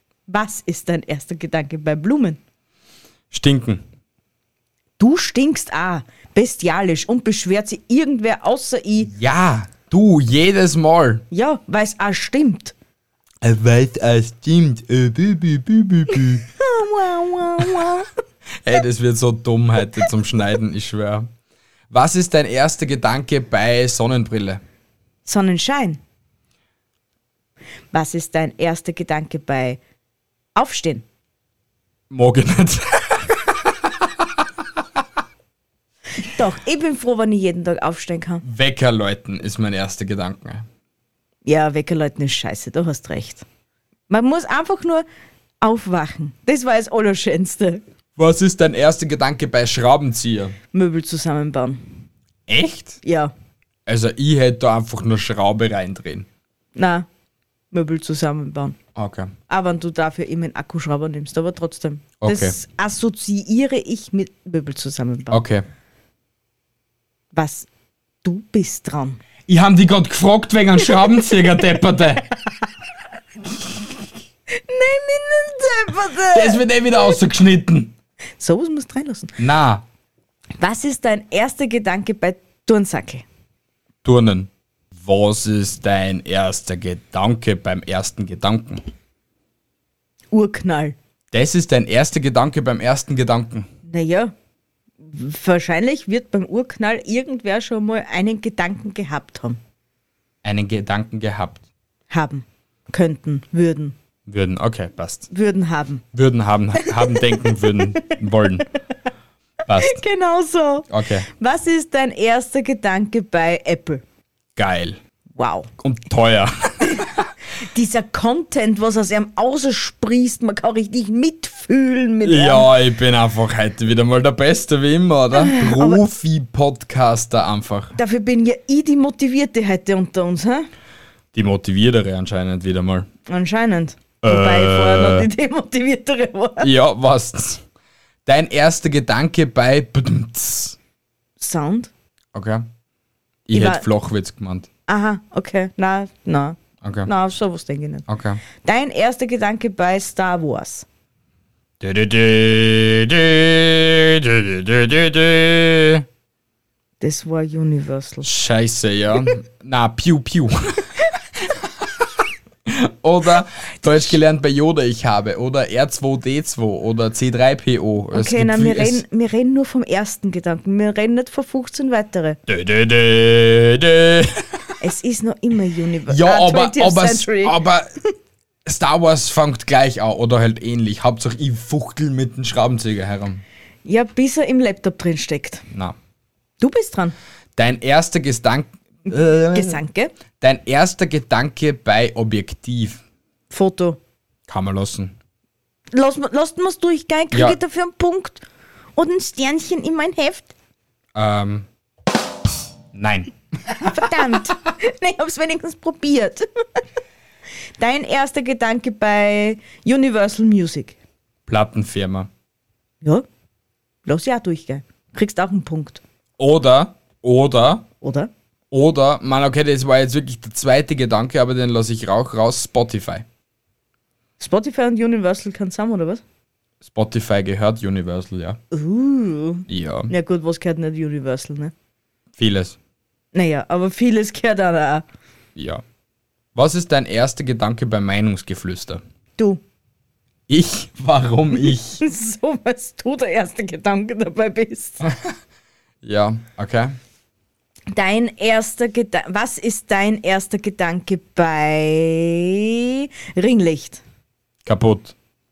Was ist dein erster Gedanke bei Blumen? Stinken. Du stinkst auch bestialisch und beschwert sich irgendwer außer ich. Ja, du, jedes Mal. Ja, weil es auch stimmt. Äh, Weil es stimmt. Äh, bü, bü, bü, bü, bü. Ey, das wird so dumm heute zum Schneiden, ich schwör. Was ist dein erster Gedanke bei Sonnenbrille? Sonnenschein. Was ist dein erster Gedanke bei Aufstehen? Morgen nicht. Doch, ich bin froh, wenn ich jeden Tag aufstehen kann. Wecker läuten ist mein erster Gedanke. Ja, Weckerleuten ist scheiße, du hast recht. Man muss einfach nur aufwachen. Das war das Allerschönste. Was ist dein erster Gedanke bei Schraubenzieher? Möbel zusammenbauen. Echt? Ja, Also ich hätte da einfach nur Schraube reindrehen. na, Möbel zusammenbauen. Okay. Aber wenn du dafür eben einen Akkuschrauber nimmst, aber trotzdem. Das assoziiere ich mit Möbel zusammenbauen. Okay. Was? Du bist dran. Ich habe die gerade gefragt wegen einem Schraubenzieher, Depperte. Das wird eh wieder ausgeschnitten. So was musst du reinlassen. Na, Was ist dein erster Gedanke bei Turnsackel? Turnen. Was ist dein erster Gedanke beim ersten Gedanken? Urknall. Das ist dein erster Gedanke beim ersten Gedanken. Naja, wahrscheinlich wird beim Urknall irgendwer schon mal einen Gedanken gehabt haben. Einen Gedanken gehabt. Haben. Könnten. Würden. Würden, okay, passt. Würden haben. Würden haben, haben denken, würden, wollen. Passt. Genau so. Okay. Was ist dein erster Gedanke bei Apple? Geil. Wow. Und teuer. Dieser Content, was aus ihm aussprießt, man kann richtig mitfühlen mit ihm. Ja, ich bin einfach heute wieder mal der Beste wie immer, oder? Profi-Podcaster einfach. Dafür bin ja ich die Motivierte heute unter uns, hä? Die motiviertere anscheinend wieder mal. Anscheinend. Wobei ich vorher noch die demotiviertere war. Ja, was? Dein erster Gedanke bei Bedumts. Sound? Okay. Ich, Ich hätte war- Flachwitz gemeint. Aha, okay. Na, na. Okay. Na, auf sowas denke ich nicht. Okay. Dein erster Gedanke bei Star Wars. Dö, dö, dö, dö, dö, dö, dö, dö. Das war Universal. Scheiße, ja. Na, Piu Piu. oder Deutsch gelernt bei Yoda ich habe. Oder R2D2 oder C3PO. Es Okay, gibt nein, viel- wir es- reden, wir reden nur vom ersten Gedanken. Wir reden nicht von 15 weitere. Dö, dö, dö, dö. Es ist noch immer Universal. Ja, aber, 20th aber, Ah, Century. aber Star Wars fängt gleich an oder halt ähnlich. Hauptsache ich fuchtel mit dem Schraubenzieher herum. ja, bis er im Laptop drin steckt. Na. Du bist dran. Dein erster Gedanke. Äh. Gesanke. Dein erster Gedanke bei Objektiv. Foto. Kann man lassen. Lass, ma- lasst uns durchgehen, kriege Ja. ich dafür einen Punkt und ein Sternchen in mein Heft. Ähm, nein. Verdammt. Nein, ich hab's wenigstens probiert. Dein erster Gedanke bei Universal Music. Plattenfirma. Ja. Lass ja durchgehen. Kriegst auch einen Punkt, Oder, oder, oder? oder, man, okay, das war jetzt wirklich der zweite Gedanke, aber den lasse ich auch raus. Spotify. Spotify und Universal kann zusammen, oder was? Spotify gehört Universal, ja. Uh. Ja. Na gut, was gehört nicht Universal, ne? Vieles. Naja, aber vieles gehört auch. noch. Ja. Was ist dein erster Gedanke bei Meinungsgeflüster? Du. Ich, warum ich? So, was du der erste Gedanke dabei bist. ja, okay. Dein erster Gedanke. Was ist dein erster Gedanke bei Ringlicht? Kaputt.